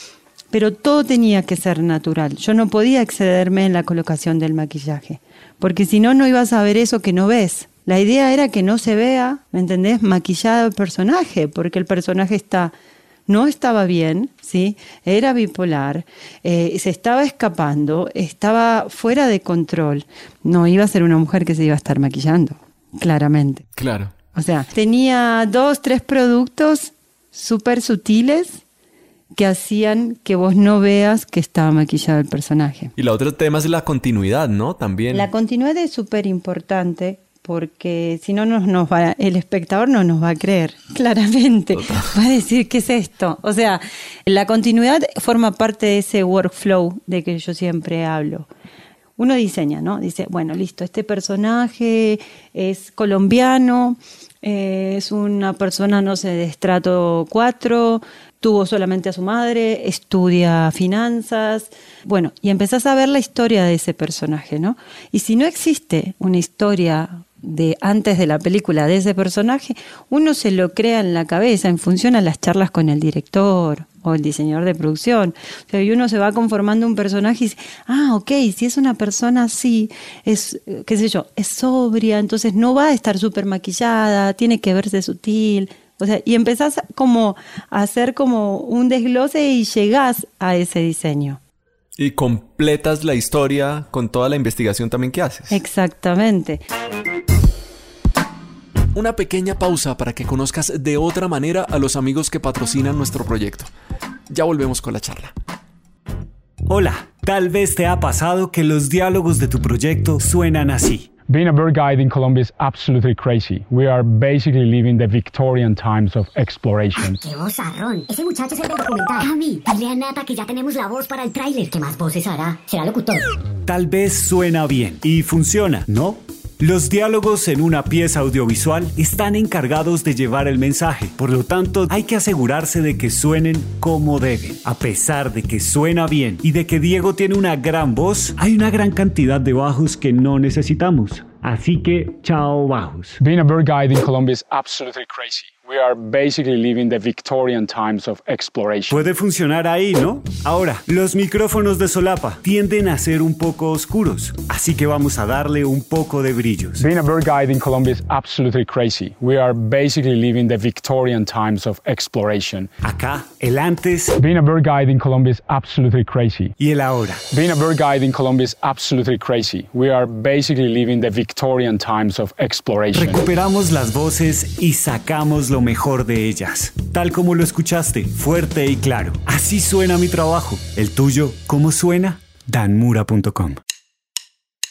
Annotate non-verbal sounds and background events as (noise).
pero todo tenía que ser natural. Yo no podía excederme en la colocación del maquillaje, porque si no, no ibas a ver eso que no ves. La idea era que no se vea, ¿me entendés?, maquillado el personaje, porque el personaje está no estaba bien, ¿sí? Era bipolar, eh, se estaba escapando, estaba fuera de control. No iba a ser una mujer que se iba a estar maquillando claramente. Claro. O sea, tenía dos, tres productos súper sutiles que hacían que vos no veas que estaba maquillado el personaje. Y la otro tema es la continuidad, ¿no? También. La continuidad es súper importante porque si no nos, nos va, el espectador no nos va a creer, (laughs) claramente. Va a decir, ¿qué es esto? O sea, la continuidad forma parte de ese workflow de que yo siempre hablo uno diseña, ¿no? Dice, bueno, listo, este personaje es colombiano, eh, es una persona, no sé, de estrato 4, tuvo solamente a su madre, estudia finanzas, bueno, y empezás a ver la historia de ese personaje, ¿no? Y si no existe una historia de antes de la película de ese personaje, uno se lo crea en la cabeza en función a las charlas con el director o el diseñador de producción. O sea, y uno se va conformando un personaje y dice, ah, ok, si es una persona así, es, qué sé yo, es sobria, entonces no va a estar súper maquillada, tiene que verse sutil. O sea, y empezás como a hacer como un desglose y llegás a ese diseño. Y completas la historia con toda la investigación también que haces. Exactamente. Una pequeña pausa para que conozcas de otra manera a los amigos que patrocinan nuestro proyecto. Ya volvemos con la charla. Hola, tal vez te ha pasado que los diálogos de tu proyecto suenan así. Being a bird guide in Colombia is absolutely crazy. We are basically living the Victorian times of exploration. ¡Qué vozarrón! Ese muchacho es el del documental. Cami, dile a Nata que ya tenemos la voz para el tráiler. ¿Qué más voces hará? Será locutor. Tal vez suena bien y funciona, ¿no? Los diálogos en una pieza audiovisual están encargados de llevar el mensaje, por lo tanto hay que asegurarse de que suenen como deben. A pesar de que suena bien y de que Diego tiene una gran voz, hay una gran cantidad de bajos que no necesitamos. Así que, chao bajos. Being a bird guide in Colombia is absolutely crazy. We are basically living the Victorian times of exploration. Puede funcionar ahí, ¿no? Ahora, los micrófonos de solapa tienden a ser un poco oscuros, así que vamos a darle un poco de brillos. Being a bird guide in Colombia is absolutely crazy. We are basically living the Victorian times of exploration. Acá, el antes Being a bird guide in Colombia is absolutely crazy. y el ahora. Being a bird guide in Colombia is absolutely crazy. We are basically living the Victorian times of exploration. Recuperamos las voces y sacamos lo mejor de ellas. Tal como lo escuchaste, fuerte y claro. Así suena mi trabajo. El tuyo, ¿cómo suena? danmura.com.